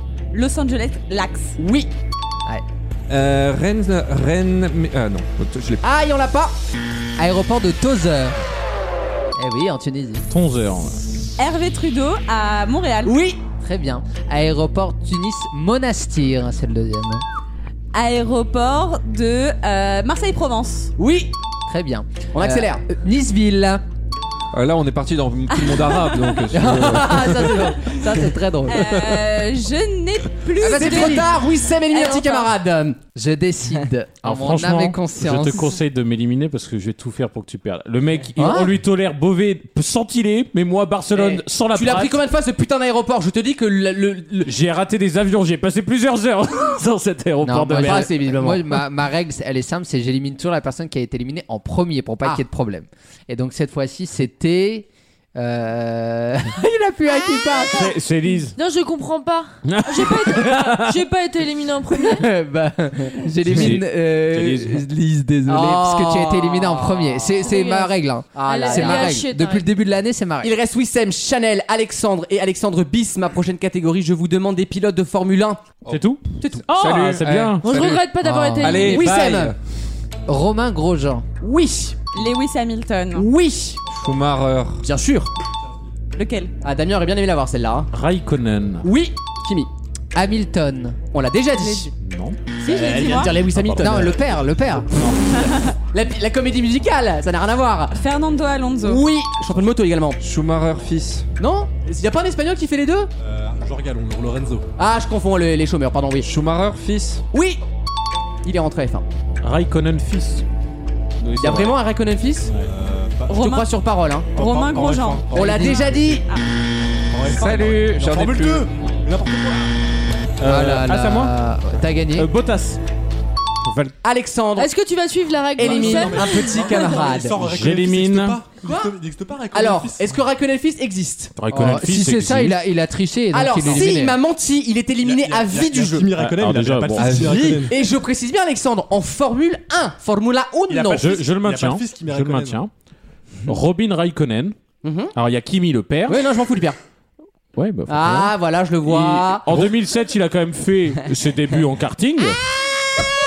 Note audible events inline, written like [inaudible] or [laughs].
Los Angeles, l'Axe. oui. Euh, Rennes, Rennes, mais- ah non, je l'ai pas. Ah, y en a pas. Aéroport de Tozer. Eh oui, en Tunisie. 11 heures. Hervé Trudeau à Montréal. Oui, Très bien. Aéroport Tunis-Monastir, c'est le deuxième. Aéroport de euh, Marseille-Provence. oui. Très bien. On accélère. Euh, Niceville. Ah, Là, on est parti dans tout le monde [laughs] arabe, donc. euh, sur- Oh. Ah, [laughs] ça, c'est drôle. Ça, c'est très drôle. Euh, je n'ai plus. Ah bah, c'est de trop liste. tard, Wissem élimine un petit Aéroport. camarade. Je décide. Eh, [laughs] en Alors, mon âme franchement, et conscience. je te conseille de m'éliminer parce que je vais tout faire pour que tu perdes. Le mec, il- Ah. on lui tolère Beauvais sans tiler, mais moi, Barcelone, Eh, sans la Ah, Tu l'as Prat, pris combien de fois ce putain d'aéroport Je te dis que le- le- le, J'ai raté des avions, j'ai passé plusieurs heures [laughs] dans cet Non, aéroport de moi, merde. je- moi, ma, ma règle, elle est simple, c'est j'élimine toujours la personne qui a été éliminée en premier pour pas Ah. qu'il y ait de problème. Et donc cette fois-ci, c'était. [laughs] euh, Ah. Il a plus à qui parle. C'est- C'est Lise. Non, je comprends pas. J'ai pas été, j'ai pas été éliminé en premier. bah, j'élimine C'est- euh, c'est Lise. Lise, désolé, Oh. parce que tu as été éliminé en premier. C'est c'est ma règle. hein. Ah là Elle C'est est ma à règle. chier, ta Depuis le règle. début de l'année, c'est ma règle. Il reste Wissem, Chanel, Alexandre et Alexandre Bis. Ma prochaine catégorie, je vous demande des pilotes de Formule 1. Oh. C'est tout C'est tout. Ah, Salut. c'est bien. Bon, je Salut. regrette pas d'avoir Ah. été éliminé. Allez, Oui, bye. Sam. Romain Grosjean. Oui, Lewis Hamilton. oui, Schumacher. bien sûr. Lequel Ah, Damien aurait bien aimé l'avoir celle-là. hein. Raikkonen. Oui, Kimi. Hamilton. On l'a déjà dit. Non. Si, je l'ai dit vient moi. de dire Lewis Ah, Hamilton. Non, le père, le [laughs] père. [laughs] la, la comédie musicale, ça n'a rien à voir. Fernando Alonso. Oui, champion de moto également. Schumacher fils. Non Y a pas un espagnol qui fait les deux Euh, Jorge Alonso, Lorenzo. Ah, je confonds les, les chômeurs, pardon, oui. Schumacher fils. Oui Il est rentré F1. Raikkonen fils. Y a vraiment un Raikkonen fils Euh, pas- Je te Romain, crois sur parole, hein. pas- Romain pas- pas- Grosjean. pas- On l'a déjà dit. pas- pas- Salut, J'en ai plus. N'importe quoi. Euh, Ah là ah, c'est à là. moi T'as gagné. Euh, Bottas. Val- Alexandre Est-ce que tu vas suivre la règle élimine Wilson un petit Il camarade. sort Raikkonen, J'élimine. il existe pas. Il existe- Il n'existe pas Raikkonen, Alors, fils. est-ce que Raikkonen fils existe Raikkonen Oh, fils. si c'est ça, il a, il a triché. Donc Alors, il est si, éliminé. il m'a menti, il est éliminé Il y a- à il y vie a- il y a du jeu. Kimi Raikkonen, Alors il a- il a déjà, pas de bon. fils, Kimi Raikkonen. Et je précise bien, Alexandre, en Formule 1, Formula 1, Il a non. pas Je, je le Il a pas de maintiens. fils qui met je le Raikkonen. maintiens. Mhm. Robin Raikkonen. Mhm. Alors il y a Kimi le père. Oui, non, je m'en fous du père. Ouais, bah, Ah, voilà, je le Il- vois. En 2007, il a quand même fait ses débuts en karting.